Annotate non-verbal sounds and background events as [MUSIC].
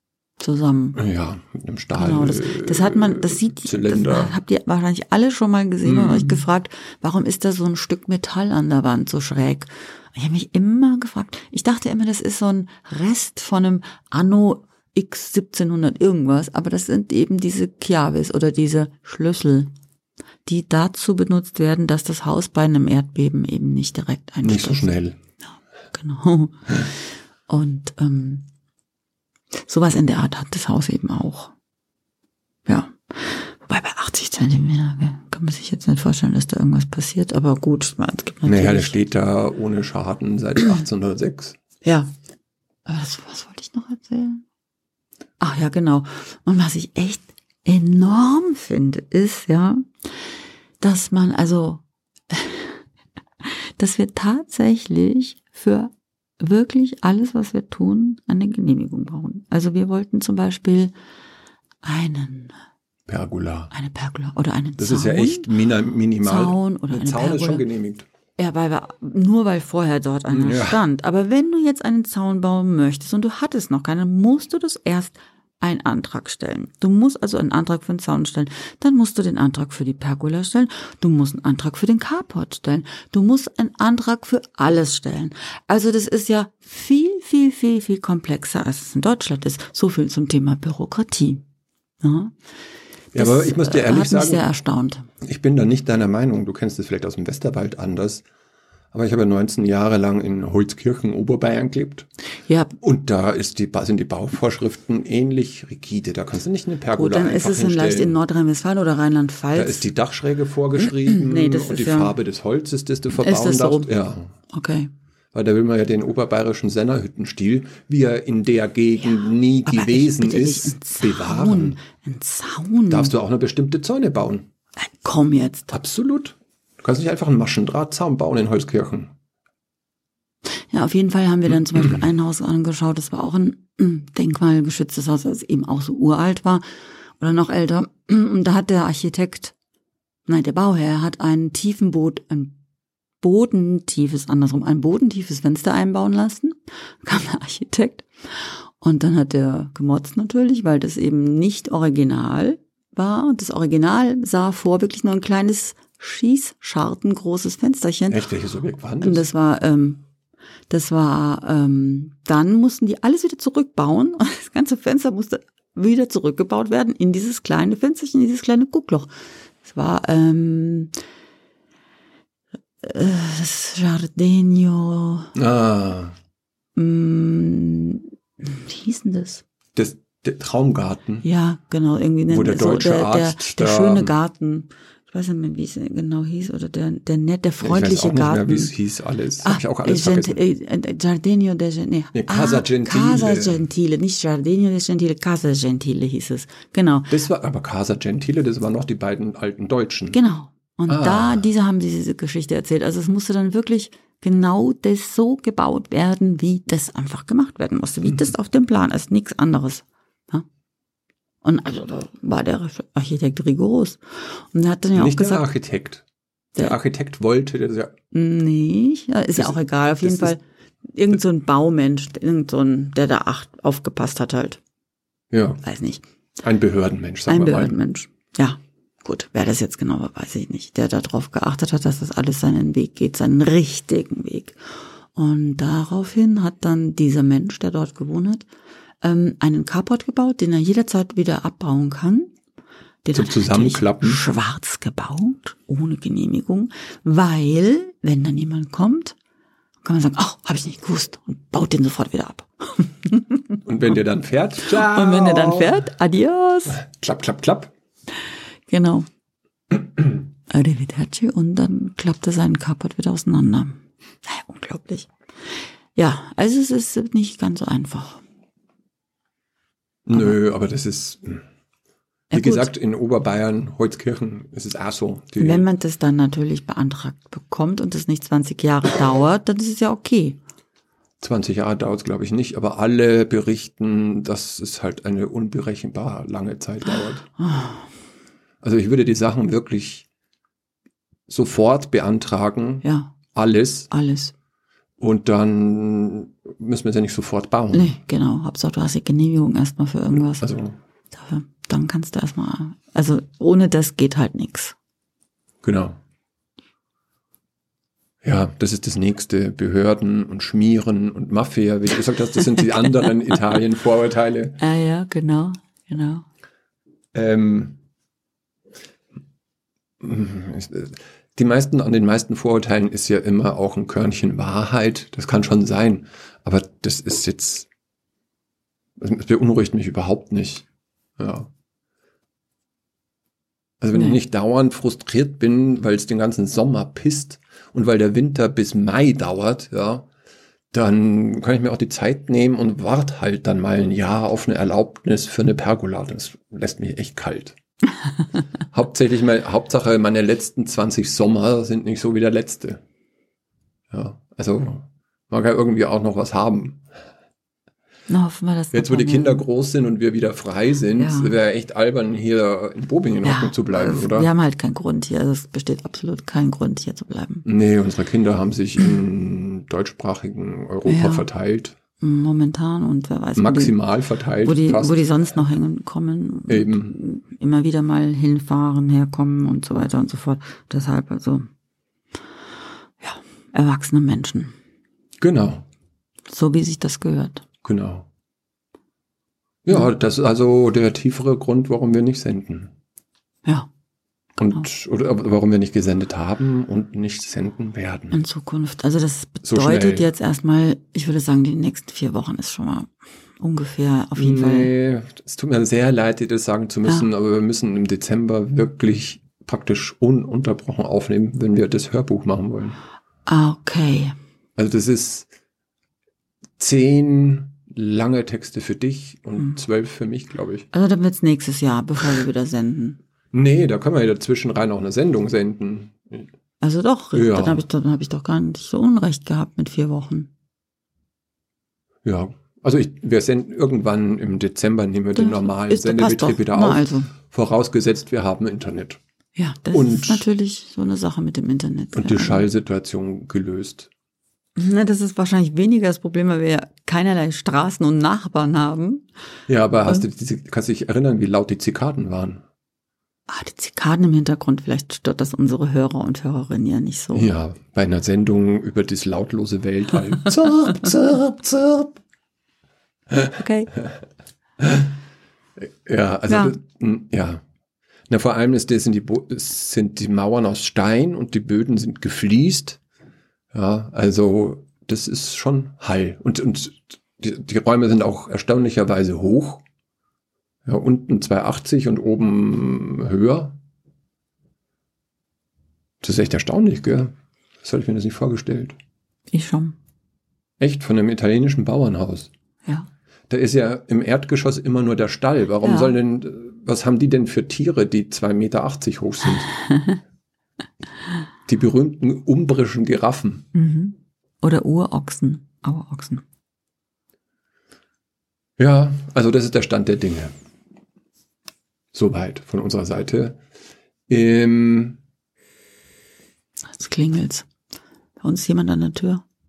Zusammen. ja, mit einem Stahl. Genau, das, das hat man, das äh, sieht, Zylinder. das habt ihr wahrscheinlich alle schon mal gesehen und Mhm. euch gefragt, warum ist da so ein Stück Metall an der Wand so schräg? Ich habe mich immer gefragt, ich dachte immer, das ist so ein Rest von einem Anno X 1700 irgendwas, aber das sind eben diese Chiaves oder diese Schlüssel, die dazu benutzt werden, dass das Haus bei einem Erdbeben eben nicht direkt einstürzt. Nicht so schnell. Genau. Und ähm, sowas in der Art hat das Haus eben auch. Ja. Wobei bei 80 Zentimeter gell, kann man sich jetzt nicht vorstellen, dass da irgendwas passiert. Aber gut, ich meine, es gibt natürlich. Naja, der steht da ohne Schaden [CLEARS THROAT] seit 1806. ja. Aber das, was wollte ich noch erzählen? Ach ja, genau. Und was ich echt enorm finde, ist ja, dass man also, [LAUGHS] dass wir tatsächlich für wirklich alles, was wir tun, eine Genehmigung brauchen. Also wir wollten zum Beispiel einen, Pergola. eine Pergola oder einen Das Zaun. ist ja echt mina, minimal. Zaun oder Der eine Zaun ist Pergola. schon genehmigt. Ja, weil wir, nur weil vorher dort einer Ja. stand. Aber wenn du jetzt einen Zaun bauen möchtest und du hattest noch keinen, musst du das erst einen Antrag stellen. Du musst also einen Antrag für einen Zaun stellen. Dann musst du den Antrag für die Pergola stellen. Du musst einen Antrag für den Carport stellen. Du musst einen Antrag für alles stellen. Also das ist ja viel, viel, viel, viel komplexer, als es in Deutschland ist. So viel zum Thema Bürokratie. Ja, Ja, das, aber ich muss dir äh, ehrlich hat mich sehr sagen, erstaunt. ich bin da nicht deiner Meinung. Du kennst es vielleicht aus dem Westerwald anders. Aber ich habe ja 19 Jahre lang in Holzkirchen, Oberbayern gelebt. Ja, Und da ist die, sind die Bauvorschriften ähnlich rigide. Da kannst du nicht eine Pergola Gut, dann ist einfach es vielleicht in hinstellen. Nordrhein-Westfalen oder Da Rheinland-Pfalz. ist die Dachschräge vorgeschrieben Nee, das und ist die ja- Farbe des Holzes, das du verbauen das so? darfst. Ja, okay. weil da will man ja den oberbayerischen Sennerhüttenstil, wie er in der Gegend nie Aber ich gewesen bitte dich, ist, ein bewahren. Zaun, ein Zaun. Darfst du auch nur bestimmte Zäune bauen? Komm jetzt. Absolut. Du kannst nicht einfach einen Maschendrahtzaun bauen in Holzkirchen. Ja, auf jeden Fall haben wir dann zum Beispiel ein Haus angeschaut, das war auch ein mm, denkmalgeschütztes Haus, das eben auch so uralt war oder noch älter. Und da hat der Architekt, nein, der Bauherr hat einen tiefen Boot, ein bodentiefes, andersrum, ein bodentiefes Fenster einbauen lassen. [LAUGHS] Kam der Architekt. Und dann hat er gemotzt natürlich, weil das eben nicht original war. Und das Original sah vor wirklich nur ein kleines Schießscharten großes Fensterchen. Echt, welches Objekt war denn Und das? das war, ähm, das war, ähm, dann mussten die alles wieder zurückbauen [LAUGHS] und das ganze Fenster musste wieder zurückgebaut werden in dieses kleine Fensterchen, in dieses kleine Guckloch. Es war, ähm, äh, das Jardinio, Ah, mh, wie hieß denn das? das, der Traumgarten. Ja, genau, irgendwie Wo nennt- der deutsche der, Arzt der, der da- schöne Garten. Ich weiß nicht mehr, wie es genau hieß, oder der, der nett, der freundliche ich weiß auch nicht Garten. mehr, wie es hieß alles. Hab ich auch alles äh, Gent- vergessen. äh, äh, Giardino de Gen nee. Ah, Nee, Casa Gentile. Casa Gentile, nicht Giardino de Gentile, Casa Gentile hieß es. Genau, Das war aber Casa Gentile, das waren noch die beiden alten Deutschen. genau. Und Ah. da, diese haben diese Geschichte erzählt. Also es musste dann wirklich genau das so gebaut werden, wie das einfach gemacht werden musste, wie Mhm. das auf dem Plan ist, nichts anderes. Ja? Und also da war der Architekt rigoros. Und er hat dann ja Nicht auch Genau, gesagt, der Architekt. Der Der- Architekt wollte, das ja, Nicht, ja, ist ja Das- auch egal. Auf jeden das Fall ist- irgend so ein Baumensch, irgend so ein, der da acht aufgepasst hat halt. ja, Weiß nicht. ein Behördenmensch, sagen ein wir mal. Behördenmensch. Ja, gut. Wer das jetzt genau war, weiß ich nicht. Der darauf geachtet hat, dass das alles seinen Weg geht, seinen richtigen Weg. Und daraufhin hat dann dieser Mensch, der dort gewohnt hat, ähm, einen Carport gebaut, den er jederzeit wieder abbauen kann. Den Zum hat er natürlich Zusammenklappen. Schwarz gebaut, ohne Genehmigung, weil, wenn dann jemand kommt, kann man sagen, ach, habe ich nicht gewusst und baut den sofort wieder ab. Und wenn der dann fährt, ciao. [LAUGHS] Und wenn er dann fährt, adios. Klapp, klapp, klapp. Genau. Arrivederci und dann klappt er seinen Carport wieder auseinander. Naja, unglaublich. Ja, also es ist nicht ganz so einfach. Nö, aber das ist, hm. wie Ja, gut. gesagt, in Oberbayern, Holzkirchen, es ist auch so. Die, Wenn man das dann natürlich beantragt bekommt und es nicht 20 Jahre dauert, dann ist es ja okay. 20 Jahre dauert es, glaube ich, nicht, aber alle berichten, dass es halt eine unberechenbar lange Zeit dauert. Also ich würde die Sachen wirklich sofort beantragen, Ja, alles, alles. und dann müssen wir es ja nicht sofort bauen. Nee, genau. Hauptsache, du hast die Genehmigung erstmal für irgendwas. Also, Dafür, dann kannst du erstmal. Also ohne das geht halt nichts. genau. Ja, das ist das nächste. Behörden und Schmieren und Mafia, wie du gesagt hast, das sind die anderen Italien-Vorurteile. Ja, ja, genau, genau. Ähm, äh, die meisten, an den meisten Vorurteilen ist ja immer auch ein Körnchen Wahrheit. Das kann schon sein. Aber das ist jetzt, das beunruhigt mich überhaupt nicht. Ja. Also wenn Nee. ich nicht dauernd frustriert bin, weil es den ganzen Sommer pisst und weil der Winter bis Mai dauert, ja, dann kann ich mir auch die Zeit nehmen und warte halt dann mal ein Jahr auf eine Erlaubnis für eine Pergola. Das lässt mich echt kalt. Hauptsächlich mal, Hauptsache meine letzten 20 Sommer sind nicht so wie der letzte. Ja, also man kann irgendwie auch noch was haben. Na, hoffen wir, dass Jetzt, wo die davon- Kinder groß sind und wir wieder frei sind, Ja. wäre echt albern, hier in Bobingen hocken zu bleiben, äh, oder? Wir haben halt keinen Grund hier. Also es besteht absolut kein Grund hier zu bleiben. Nee, unsere Kinder haben sich im deutschsprachigen Europa Ja. verteilt. Mhm, Momentan und wer weiß, wo die- Maximal verteilt. wo die, fast. wo die sonst noch hinkommen. Eben. Immer wieder mal hinfahren, herkommen und so weiter und so fort. Deshalb also, ja, erwachsene Menschen. genau, So wie sich das gehört. genau. Ja, das ist also der tiefere Grund, warum wir nicht senden. Ja, Und, Genau. oder warum wir nicht gesendet haben und nicht senden werden. in Zukunft. Also das So bedeutet schnell. jetzt erstmal, ich würde sagen, die nächsten vier Wochen ist schon mal ungefähr auf jeden Fall. Nee, es tut mir sehr leid, dir das sagen zu müssen, aber wir müssen im Dezember wirklich praktisch ununterbrochen aufnehmen, wenn wir das Hörbuch machen wollen. Ah, okay. Also das ist zehn lange Texte für dich und Hm. zwölf für mich, glaube ich. Also dann wird's nächstes Jahr, bevor wir wieder senden. Nee, da können wir ja dazwischen rein auch eine Sendung senden. Also doch, Ja. dann habe ich, dann hab ich doch gar nicht so Unrecht gehabt mit vier Wochen. Ja. Also ich, wir senden irgendwann im Dezember nehmen wir den Das normalen ist- passt Sendebetrieb doch. wieder Na auf. also. Vorausgesetzt, wir haben Internet. Ja, das Und- ist natürlich so eine Sache mit dem Internet. und ja. die Schallsituation gelöst. Na, das ist wahrscheinlich weniger das Problem, weil wir ja keinerlei Straßen und Nachbarn haben. Ja, aber hast du diese, kannst du dich erinnern, wie laut die Zikaden waren? Ah, die Zikaden im Hintergrund, vielleicht stört das unsere Hörer und Hörerinnen ja nicht so. Ja, bei einer Sendung über das lautlose Weltall. [LAUGHS] zirp, zirp, zirp. Okay. Ja, also Ja. Das, m, ja. Na, vor allem ist, das sind, die, Bo- es sind die Mauern aus Stein und die Böden sind gefliest. Ja, also das ist schon Hall. Und, und die, die Räume sind auch erstaunlicherweise hoch. Ja, unten 280 und oben höher. Das ist echt erstaunlich, gell? Das hatte ich mir das nicht vorgestellt. Ich schon. Echt von einem italienischen Bauernhaus. Ja. Da ist ja im Erdgeschoss immer nur der Stall. Warum Ja. sollen denn, was haben die denn für Tiere, die 2,80 Meter hoch sind? [LAUGHS] die berühmten umbrischen Giraffen. Mhm. Oder Urochsen. Auerochsen. Ja, also das ist der Stand der Dinge. Soweit von unserer Seite. Ähm, Jetzt klingelt's. Bei uns ist jemand an der Tür.